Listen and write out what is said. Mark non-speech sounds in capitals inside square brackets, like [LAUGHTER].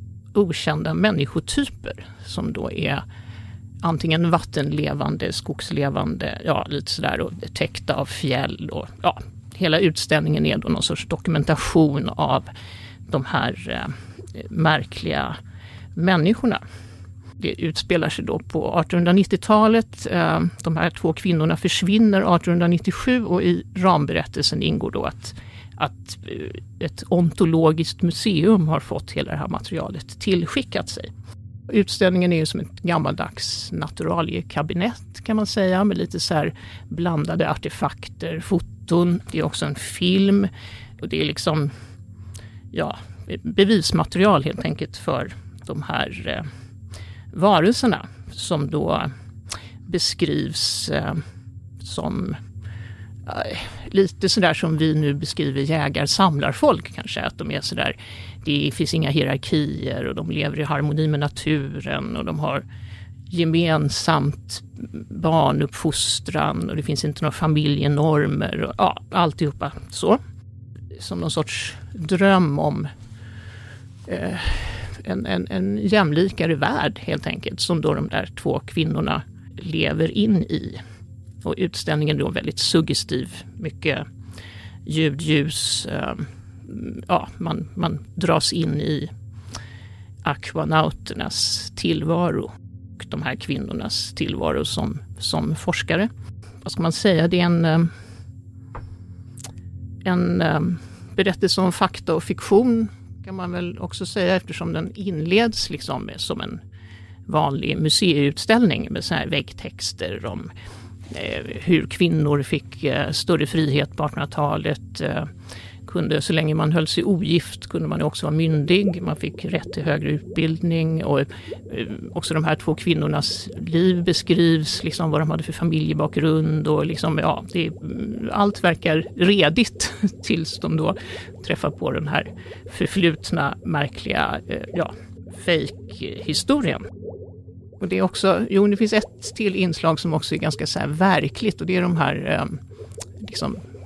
okända människotyper som då är antingen vattenlevande, skogslevande, ja lite sådär och täckta av fjäll och ja, hela utställningen är då någon sorts dokumentation av de här eh, märkliga människorna. Det utspelar sig då på 1890-talet. Eh, de här två kvinnorna försvinner 1897 och i ramberättelsen ingår då att, att eh, ett ontologiskt museum har fått hela det här materialet tillskickat sig. Utställningen är ju som ett gammaldags naturaliekabinett kan man säga med lite så här blandade artefakter, foton. Det är också en film och det är liksom ja, bevismaterial helt enkelt för de här eh, varelserna som då beskrivs eh, som eh, lite sådär som vi nu beskriver jägar-samlarfolk kanske. Att de är sådär det finns inga hierarkier och de lever i harmoni med naturen och de har gemensamt barnuppfostran och det finns inte några familjenormer och ja, alltihopa så. Som någon sorts dröm om eh, en, en, en jämlikare värld helt enkelt som då de där två kvinnorna lever in i. Och utställningen är då väldigt suggestiv, mycket ljud, ljus, eh, ja, man, man dras in i akvanauternas tillvaro och de här kvinnornas tillvaro som, som forskare. Vad ska man säga? Det är en, ehm, en ehm, berättelse om fakta och fiktion kan man väl också säga eftersom den inleds liksom som en vanlig museiutställning med så här väggtexter om eh, hur kvinnor fick eh, större frihet på 1800-talet. Kunde, så länge man höll sig ogift kunde man också vara myndig. Man fick rätt till högre utbildning och eh, också de här två kvinnornas liv beskrivs, liksom vad de hade för familjebakgrund och liksom, ja, det, allt verkar redigt [LAUGHS] tills de då träffar på den här förflutna märkliga, eh, ja, fejkhistorien. Och det är också, jo det finns ett till inslag som också är ganska så verkligt och det är de här eh, liksom,